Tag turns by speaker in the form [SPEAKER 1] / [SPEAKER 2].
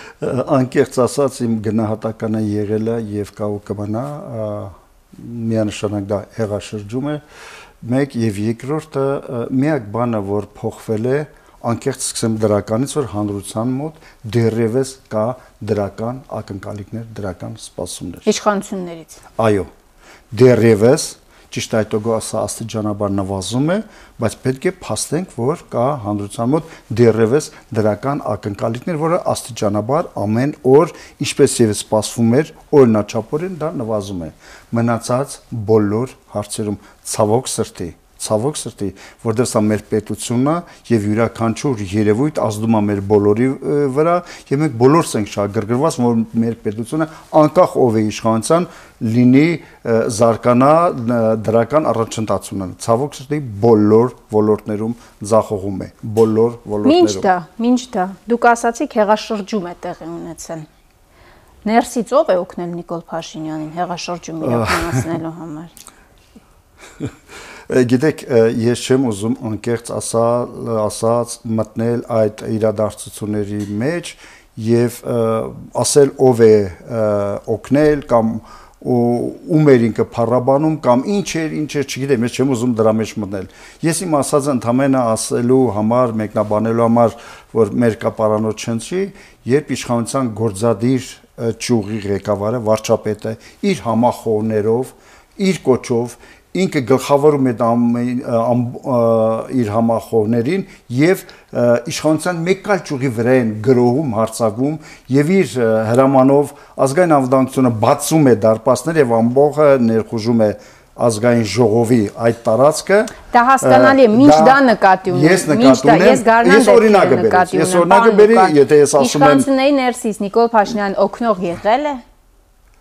[SPEAKER 1] անկեղծ ասած իմ գնահատականը եղել է եւ կա ու կմնա միանշանակ դա հեղաշրջում է մեկ եւ երկրորդը միակ բանը որ փոխվել է անկեղծ սկսեմ դրականից որ հանրության մոտ դեռևս կա դրական ակնկալիքներ, դրական սպասումներ։
[SPEAKER 2] Իշխանություններից։
[SPEAKER 1] Այո։ Դեռևս ճիշտ այդ օգոստոսը աստիճանաբար նվազում է, բայց պետք է փաստենք, որ կա հանրության մոտ դեռևս դրական ակնկալիքներ, որը աստիճանաբար ամեն օր, ինչպես եւ սպասվում էր, օրնաչափորեն դա նվազում է։ Մնացած բոլոր հարցերում ցավոք սրտի ցավոք սրտի, որտեղ սա մեր պետությունն է եւ յուրաքանչյուր երևույթ ազդում է մեր բոլորի վրա եւ մենք բոլորս ենք շահագրգռված, որ մեր պետությունը անկախ ով է իշխանության լինի զարգանա դրական առաջընթաց ունենա։ Ցավոք սրտի բոլոր ոլորտներում ձախողում է, բոլոր ոլորտներում։
[SPEAKER 2] Ինչ դա, ինչ դա։ Դուք ասացիք հեղաշրջում է տեղի ունեցել։ Ներսից ով է օգնել Նիկոլ Փաշինյանին հեղաշրջում իրականացնելու համար։
[SPEAKER 1] Գիտեք, ես չեմ ուզում անկեղծ ասալ, ասած մտնել այդ իրադարձությունների մեջ եւ ասել ով է օգնել կամ ում էր ինքը փառաբանում կամ ինչ էր, ինչ էր, չգիտեմ, ես չեմ ուզում դրա մեջ մտնել։ Ես իմ ասածը ընդամենը ասելու համար, մեկնաբանելու համար, որ մեր կապարանոց չընչի, երբ իշխանության գործադիր ճյուղի ղեկավարը, վարչապետը իր համախոհներով, իր կոչով ինքը գլխավորում է իր համախոհներին եւ իշխանության մեկ այլ ճյուղի վրա են գրոհում, հարցակվում եւ իր հրամանով ազգային անվտանգությունը բացում է դարպասներ եւ ամբողը ներխուժում է ազգային ժողովի այդ տարածքը
[SPEAKER 2] դա հասկանալի է ինչ դա նկատի ունի
[SPEAKER 1] ես նկատի ունեմ ես
[SPEAKER 2] գարնան
[SPEAKER 1] ես օրինակը բերի ես օրինակը բերի եթե ես ասում եմ
[SPEAKER 2] իշխանությունների ներսից Նիկոլ Փաշինյան օգնող եղել է